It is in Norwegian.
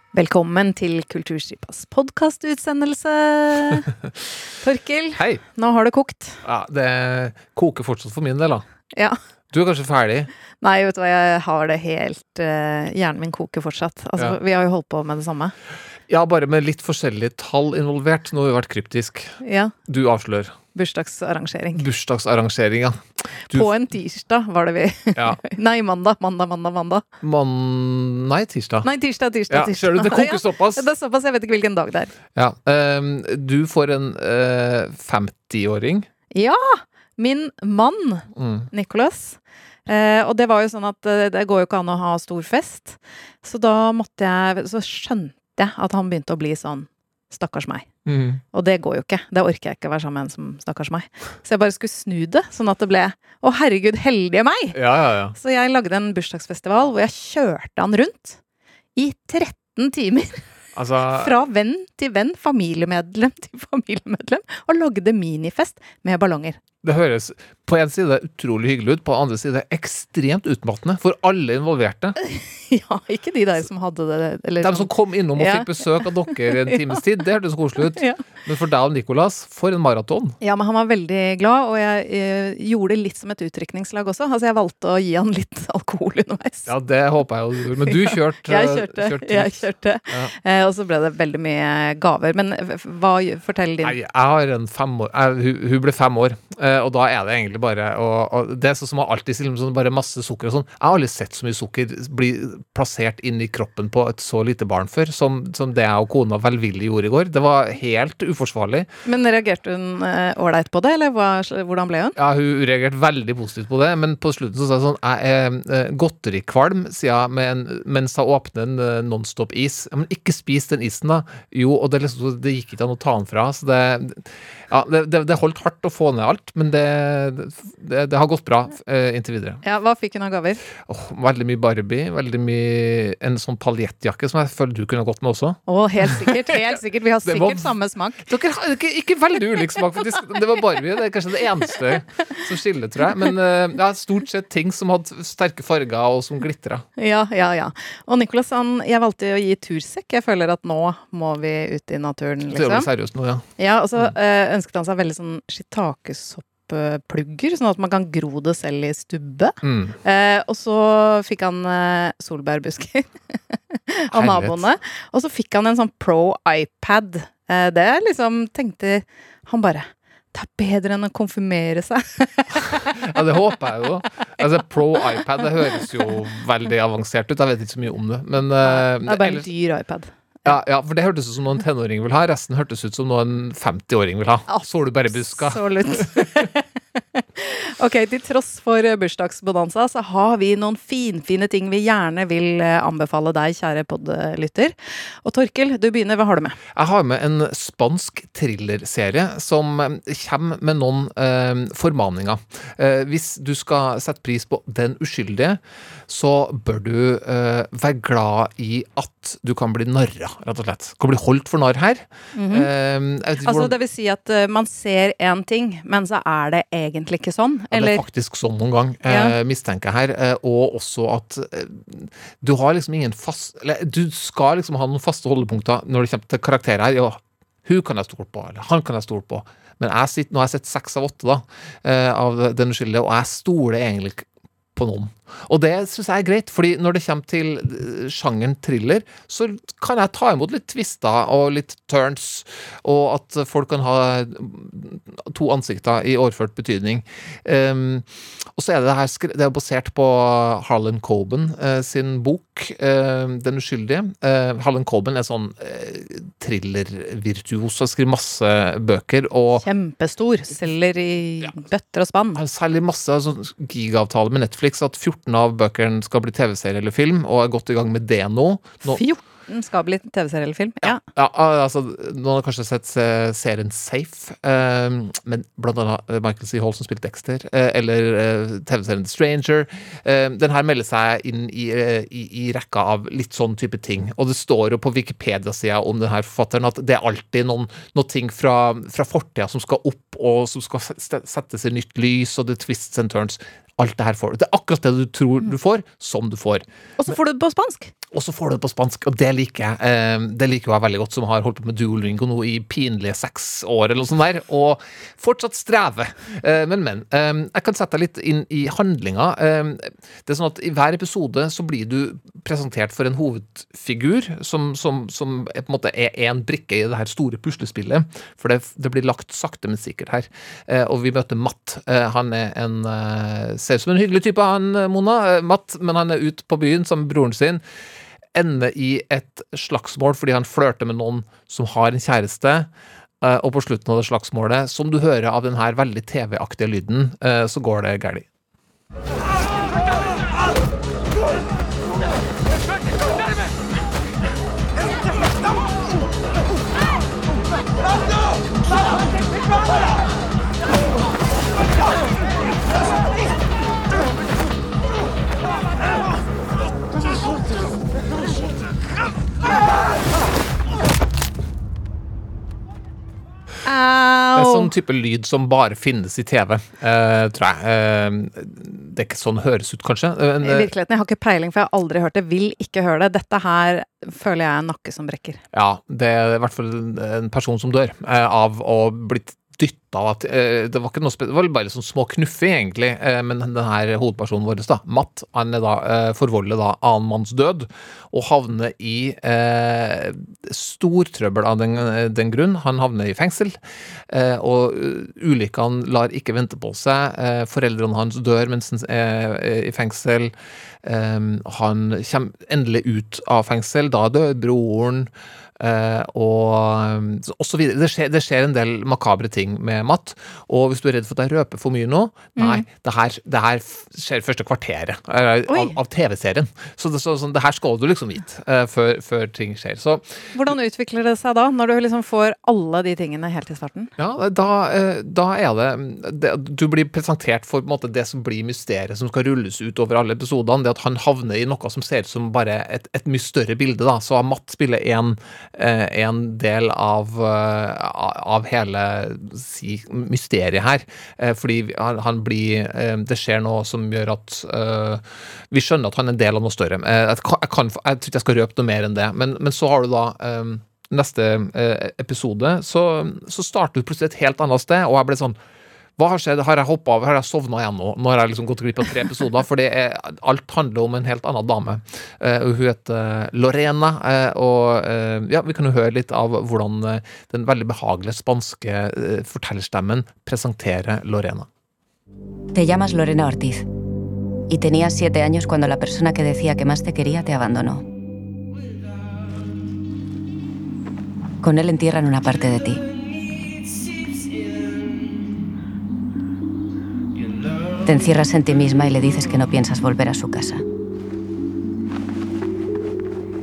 Velkommen til Kulturstripas podkastutsendelse. Torkil, Hei. nå har det kokt. Ja, det koker fortsatt for min del, da. Ja. Du er kanskje ferdig? Nei, vet du hva, jeg har det helt uh, Hjernen min koker fortsatt. Altså, Ja. Vi har jo holdt på med det samme. Ja, bare med litt forskjellige tall involvert. Nå har vi vært kryptisk. Ja. Du avslører. Bursdagsarrangering. Bursdagsarrangering, ja. Du- På en tirsdag var det vi ja. Nei, mandag, mandag, mandag, mandag. Man... Nei, tirsdag. Nei, tirsdag, tirsdag, Ja, tirsdag. du, det koker såpass. Ja, det er såpass, jeg vet ikke hvilken dag det er. Ja. um, du får en uh, 50-åring. Ja! Min mann, Mm. Nicholas. Uh, og det var jo sånn at uh, det går jo ikke an å ha stor fest. Så da måtte jeg Så skjønte jeg at han begynte å bli sånn Stakkars meg. Mm. Og det går jo ikke. Det orker jeg ikke å være sammen med en som stakkars meg. Så jeg bare skulle snu det, sånn at det ble Å, herregud, heldige meg! Ja, ja, ja. Så jeg lagde en bursdagsfestival hvor jeg kjørte han rundt i 13 timer. Altså Fra venn til venn, familiemedlem til familiemedlem. Og lagde minifest med ballonger. Det høres på en side utrolig hyggelig ut, på den andre side ekstremt utmattende for alle involverte. Ja, ikke de der som hadde det eller De som kom innom og Ja. fikk besøk av dere en times tid, det hørtes koselig ut. Ja. Men for deg og Nicolas, for en maraton. Ja, men han var veldig glad, og jeg eh, gjorde det litt som et utdrikningslag også. Altså, jeg valgte å gi han litt alkohol underveis. Ja, det håper jeg jo. Men du kjørte Jeg kjørte. kjørte jeg kjørte. Ja. Eh, og så ble det veldig mye gaver. Men hva Fortell din. Nei, jeg har en fem år hun, hun ble fem år, eh, og da er det egentlig bare å, og, Det er sånn som alltid sier, med sånn bare masse sukker og sånn. Jeg har aldri sett så mye sukker bli plassert inn i kroppen på et så lite barn før, som, som det jeg og kona velvillig gjorde i går. Det var helt uforsvarlig. Men reagerte hun eh, ålreit på det, eller hva, hvordan ble hun? Ja, hun reagerte veldig positivt på det, men på slutten så sa hun sånn Jeg er eh, godterikvalm, sier jeg med en, mens jeg åpner en eh, Nonstop-is. Men ikke spis den isen, da. Jo, og det, liksom, det gikk ikke an å ta den fra. Så det Ja, det, det, det holdt hardt å få ned alt, men det, det, har gått bra eh, inntil videre. Ja, Hva fikk hun av gaver? Oh, veldig mye Barbie, veldig mye En sånn paljettjakke som jeg føler du kunne gått med også. Å, helt sikkert. helt sikkert. Vi har sikkert var- samme smak. Dere har ikke, ikke veldig ulik smak, faktisk. Det var Barbie. Det er kanskje det eneste som skiller, tror jeg. Men eh, ja, stort sett ting som hadde sterke farger, og som glitra. Ja, ja, ja. Og Nicolas, han, jeg valgte å gi tursekk. Jeg føler at nå må vi ut i naturen, Det er liksom. seriøst nå, ja. Ja, og så eh, ønsket han seg veldig sånn skitakesopplugger, sånn at man kan gro det selv i stubbe. Mm. Eh, og så fikk han eh, solbærbusker av naboene. Og så fikk han en sånn pro iPad. Eh, det liksom tenkte han bare det er bedre enn å konfirmere seg. ja, det håper jeg jo. Altså, Pro iPad det høres jo veldig avansert ut. Jeg vet ikke så mye om det. Men uh, Det er bare en ellers- dyr iPad. Ja, ja, for det hørtes ut som noe en tenåring vil ha. Resten hørtes ut som noe en 50-åring vil ha. Solbærbusker. Absolutt. ok, til tross for bursdagsbonanza, så har vi noen finfine ting vi gjerne vil eh, anbefale deg, kjære podlytter. Og Torkel, du begynner. Hva har du med? Jeg har med en spansk thrillerserie som eh, kommer med noen eh, formaninger. Eh, hvis du skal sette pris på Den uskyldige, så bør du eh, være glad i at du kan bli narra, rett og slett. Kan bli holdt for narr her. Mm -hmm. Altså, det vil si at man ser én ting, men så er det egentlig ikke sånn? Det Eller? er faktisk sånn noen gang, eh, Ja. mistenker jeg her. Eh, og også at eh, du har liksom ingen fast Eller du skal liksom ha noen faste holdepunkter når det kommer til karakterer her. Ja, hun kan jeg stole på, eller han kan jeg stole på. Men jeg sitter, nå har jeg sett seks av åtte da, av Den uskyldige, og jeg stoler egentlig på noen. Og det syns jeg er greit, fordi når det kommer til eh, sjangeren thriller, så kan jeg ta imot litt twister og litt turns, og at folk kan ha to ansikter i overført betydning. Um, og så er det her Det er basert på Harlan Coben uh, sin bok uh, 'Den uskyldige'. Uh, Harlan Coben er sånn uh, thrillervirtuos og skriver masse bøker. og Kjempestor. Selger i bøtter og spann. Han selger masse altså, gigaavtale med Netflix at 14 av bøkene skal bli TV-serie eller film, og er godt i gang med det nå. nå 14 skal bli TV-serie eller film. Ja. ja, altså, Noen har kanskje sett serien Safe, eh, men blant annet eh, Michael C. Hall som spilte Dexter, eh, eller eh, TV-serien The Stranger. Eh, den her melder seg inn i, i, i rekka av litt sånn type ting. Og det står jo på Wikipedia-sida om denne forfatteren at det er alltid noen, noen ting fra, fra fortida som skal opp, og som skal settes i nytt lys, og det twists and turns. Alt det her får du. Det er akkurat det du tror du får, som du får. Og så får du det på spansk. Og så får du det på spansk, og det liker jeg. Eh, det liker jeg veldig godt, som har holdt på med duolingo nå i pinlige seks år, eller noe sånt der, og fortsatt strever. Eh, men, men. Eh, jeg kan sette deg litt inn i handlinga. Det er sånn at i hver episode så blir du presentert for en hovedfigur som, som, som på en måte er en brikke i det her store puslespillet. For det, det blir lagt sakte, men sikkert her. Og vi møter Matt. Han er en Ser ut som en hyggelig type, han Mona. Eh, Matt, men han er ute på byen sammen med broren sin ender i et slagsmål fordi han flørter med noen som har en kjæreste. eh, Og på slutten av det slagsmålet, som du hører av den her veldig TV-aktige lyden, eh, så går det galt. Sånn type lyd som bare finnes i TV, uh, tror jeg. Uh, det er ikke sånn høres ut, kanskje. Men, I eh, virkeligheten, jeg har ikke peiling, for jeg har aldri hørt det. Vil ikke høre det. Dette her føler jeg er en nakke som brekker. ja, det er i hvert fall en person som dør eh, av å blitt dytta at eh, Det var ikke noe spes det var bare liksom små knuffer, egentlig. Eh, men den her hovedpersonen vår, da, Matt, han er da eh, forvolder da annen manns død og havner i eh, stortrøbbel av den, den grunn. Han havner i fengsel, eh, og ulykkene lar ikke vente på seg. Eh, foreldrene hans dør mens han er i fengsel. Han kommer endelig ut av fengsel. Da dør broren. Uh, og, og så videre. Det skjer, det skjer en del makabre ting med Matt. Og hvis du er redd for at jeg røper for mye nå Nei, det, her, det her skjer første kvarteret eh, av, av TV-serien. Så, det, så sånn, det her skal du liksom vite uh, før, før ting skjer. Så Hvordan utvikler det seg da, når du liksom får alle de tingene helt i starten? Ja, da, uh, da er det, det Du blir presentert for måte, det som blir mysteriet som skal rulles ut over alle episodene. Det at han havner i noe som ser ut som bare et, et mye større bilde. da, Så Matt spiller en, en del av, uh, av hele si, mysteriet her. Eh, Fordi han, blir eh, Det skjer noe som gjør at eh, vi skjønner at han er en del av noe større. Jeg, kan, jeg, kan, jeg tror ikke jeg skal røpe noe mer enn det, men, men så har du da neste episode, så, så starter du plutselig et helt annet sted, og jeg ble sånn hva har skjedd? Har jeg hoppa av? Har jeg sovna igjen nå? Nå har jeg liksom gått glipp av tre episoder. For alt handler om en helt annen dame. Uh, hun heter Lorena. uh, og uh, ja, vi kan jo høre litt av hvordan eh, den veldig behagelige spanske eh, fortellerstemmen presenterer Lorena. Te llamas Lorena Ortiz y tenías siete años cuando la persona que decía que más te quería te abandonó. Con él entierran una parte de ti. Te encierras en ti misma y le dices que no piensas volver a su casa.